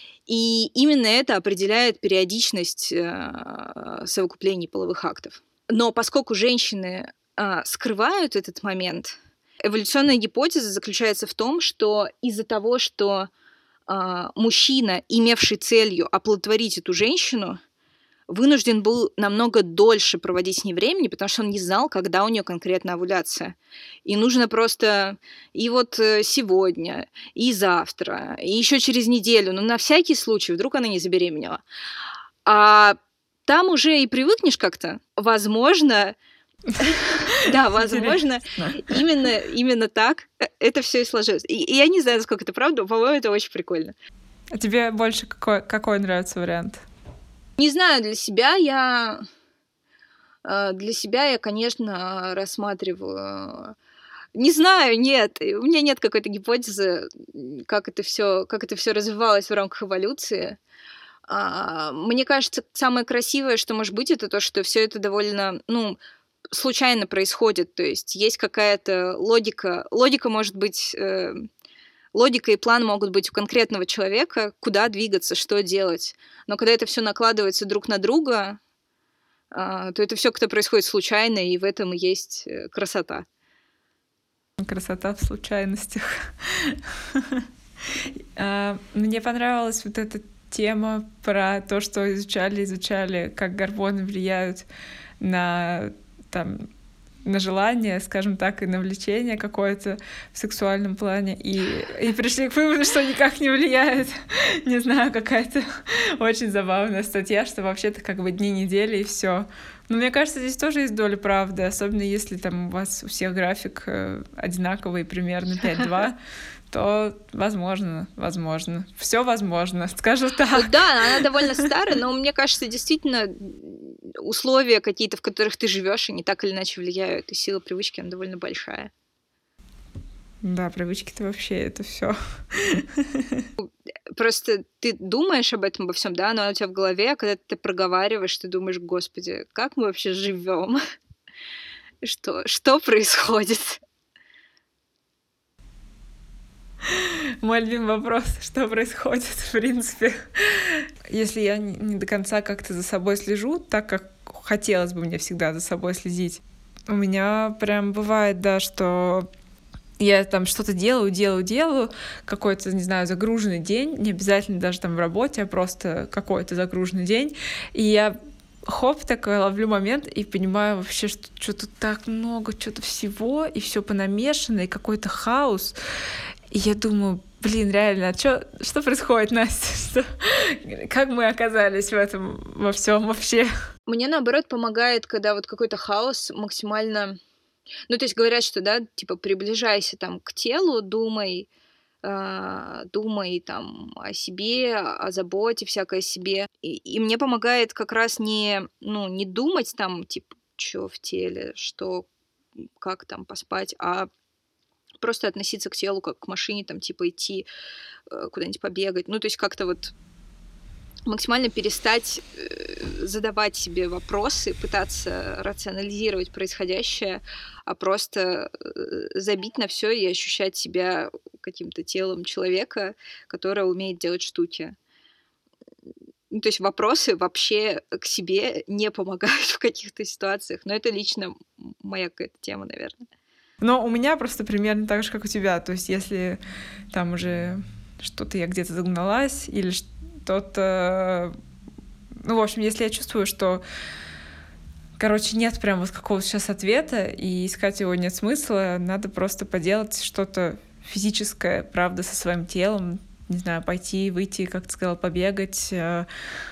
И именно это определяет периодичность э, совокуплений половых актов. Но поскольку женщины э, скрывают этот момент, эволюционная гипотеза заключается в том, что из-за того, что а, мужчина, имевший целью оплодотворить эту женщину, вынужден был намного дольше проводить с ней времени, потому что он не знал, когда у нее конкретно овуляция. И нужно просто и вот э, сегодня, и завтра, и еще через неделю, ну на всякий случай, вдруг она не забеременела. А там уже и привыкнешь как-то. Возможно, да, возможно, именно, именно так э, это все и сложилось. И, я не знаю, насколько это правда, по-моему, это очень прикольно. А тебе больше какой, какой нравится вариант? Не знаю, для себя я... Э, для себя я, конечно, рассматриваю... Не знаю, нет, у меня нет какой-то гипотезы, как это все, как это все развивалось в рамках эволюции. А, мне кажется, самое красивое, что может быть, это то, что все это довольно, ну, случайно происходит, то есть есть какая-то логика. Логика может быть... Э, логика и план могут быть у конкретного человека, куда двигаться, что делать. Но когда это все накладывается друг на друга, э, то это все как-то происходит случайно, и в этом и есть э, красота. Красота в случайностях. А, мне понравилась вот эта тема про то, что изучали, изучали, как гормоны влияют на там на желание, скажем так, и на влечение какое-то в сексуальном плане, и, и пришли к выводу, что никак не влияет. Не знаю, какая-то очень забавная статья, что вообще-то как бы дни недели и все. Но мне кажется, здесь тоже есть доля правды, особенно если там у вас у всех график э, одинаковый, примерно 5-2, то возможно, возможно. Все возможно, скажу так. Да, она довольно старая, но мне кажется, действительно условия какие-то, в которых ты живешь, они так или иначе влияют, и сила привычки, она довольно большая. Да, привычки-то вообще это все. Просто ты думаешь об этом обо всем, да, но у тебя в голове, а когда ты проговариваешь, ты думаешь, господи, как мы вообще живем? Что, что происходит? Мой любимый вопрос, что происходит, в принципе. Если я не до конца как-то за собой слежу, так как хотелось бы мне всегда за собой следить, у меня прям бывает, да, что я там что-то делаю, делаю, делаю, какой-то, не знаю, загруженный день, не обязательно даже там в работе, а просто какой-то загруженный день, и я хоп, такой ловлю момент и понимаю вообще, что что-то так много, что-то всего, и все понамешано, и какой-то хаос. И я думаю, блин, реально, а чё, что происходит, Настя? Что, как мы оказались в этом во всем вообще? Мне наоборот помогает, когда вот какой-то хаос максимально... Ну, то есть говорят, что, да, типа, приближайся там к телу, думай, э, думай там о себе, о заботе всякое о себе. И, и мне помогает как раз не, ну, не думать там, типа, что в теле, что, как там поспать, а просто относиться к телу как к машине, там, типа, идти э, куда-нибудь побегать. Ну, то есть как-то вот максимально перестать э, задавать себе вопросы, пытаться рационализировать происходящее, а просто э, забить на все и ощущать себя каким-то телом человека, которое умеет делать штуки. Ну, то есть вопросы вообще к себе не помогают в каких-то ситуациях. Но это лично моя какая-то тема, наверное. Но у меня просто примерно так же, как у тебя. То есть если там уже что-то я где-то загналась или что-то... Ну, в общем, если я чувствую, что Короче, нет прям вот какого-то сейчас ответа, и искать его нет смысла. Надо просто поделать что-то физическое, правда, со своим телом. Не знаю, пойти, выйти, как ты сказала, побегать, э,